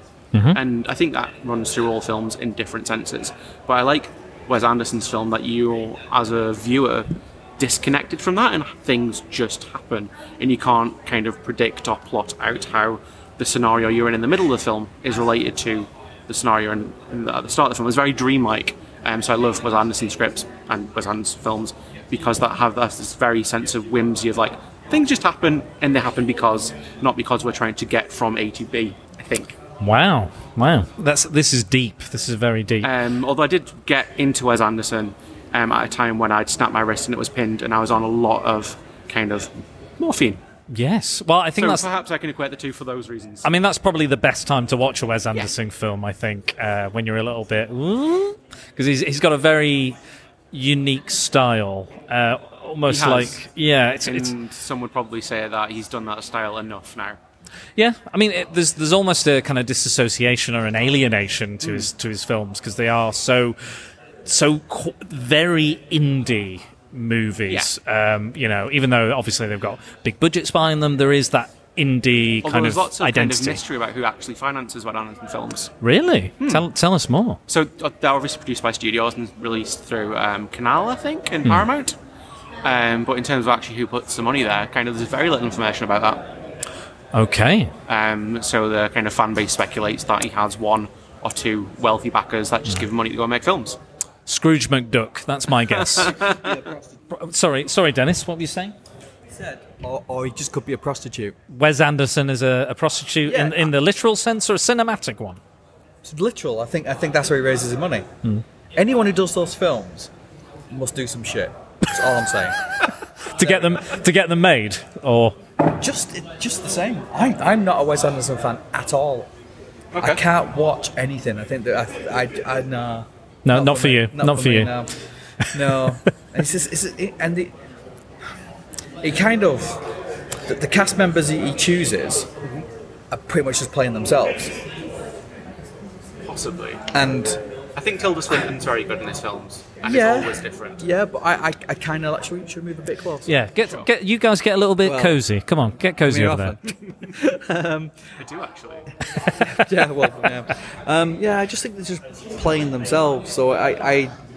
and I think that runs through all films in different senses. But I like Wes Anderson's film that you, as a viewer, disconnected from that, and things just happen, and you can't kind of predict or plot out how the scenario you're in in the middle of the film is related to the scenario in, in the, at the start of the film. It's very dreamlike. Um, so I love Wes Anderson scripts and Wes Anderson films because that have that this very sense of whimsy of like things just happen and they happen because not because we're trying to get from A to B. I think. Wow, wow. That's this is deep. This is very deep. Um, although I did get into Wes Anderson um, at a time when I'd snapped my wrist and it was pinned, and I was on a lot of kind of morphine. yes. Well, I think So that's. perhaps I can equate the two for those reasons. I mean, that's probably the best time to watch a Wes Anderson film. I think uh, when you're a little bit because he's he's got a very unique style, uh, almost He has. like yeah, it's, it's and some would probably say that he's done that style enough now. Yeah, I mean, it, there's there's almost a kind of disassociation or an alienation to Mm. his to his films because they are so so qu- very indie movies. Um, you know, even though obviously they've got big budgets behind them, there is that indie Although kind there's of lots of identity. kind of mystery about who actually finances Wes Anderson films. really? Tell tell us more. So uh, they're obviously produced by studios and released through um, Canal, I think, Hmm. and Paramount. Um, but in terms of actually who puts the money there, kind of there's very little information about that. Okay. Um, so the kind of fan base speculates that he has one or two wealthy backers that just give him money to go and make films. Scrooge McDuck. That's my guess. Pro- sorry, sorry, Dennis. What were you saying? Said, or, or he Oh, just could be a prostitute. Wes Anderson is a, a prostitute in, Yeah. in the literal sense or a cinematic one? It's literal. I think I think that's where he raises his money. Hmm. Anyone who does those films must do some shit. That's all I'm saying. To get them to get them made, or just just the same. I, I'm not a Wes Anderson fan at all. I can't watch anything. I think that I I, I nah. no, not for me. you, not for me, you. No, no. And it's just, it's, it, and it, it kind of the, the cast members he, he chooses are pretty much just playing themselves. Possibly. And I think Tilda Swinton's very good in his films, and yeah, it's always different. Yeah, but I I, I kind of like should we, should we move a bit closer? Yeah, get get you guys get a little bit Well, cozy. Come on, get cozy we're over there. I do actually. yeah, well, yeah. Um, yeah, I just think they're just playing themselves. So I, I,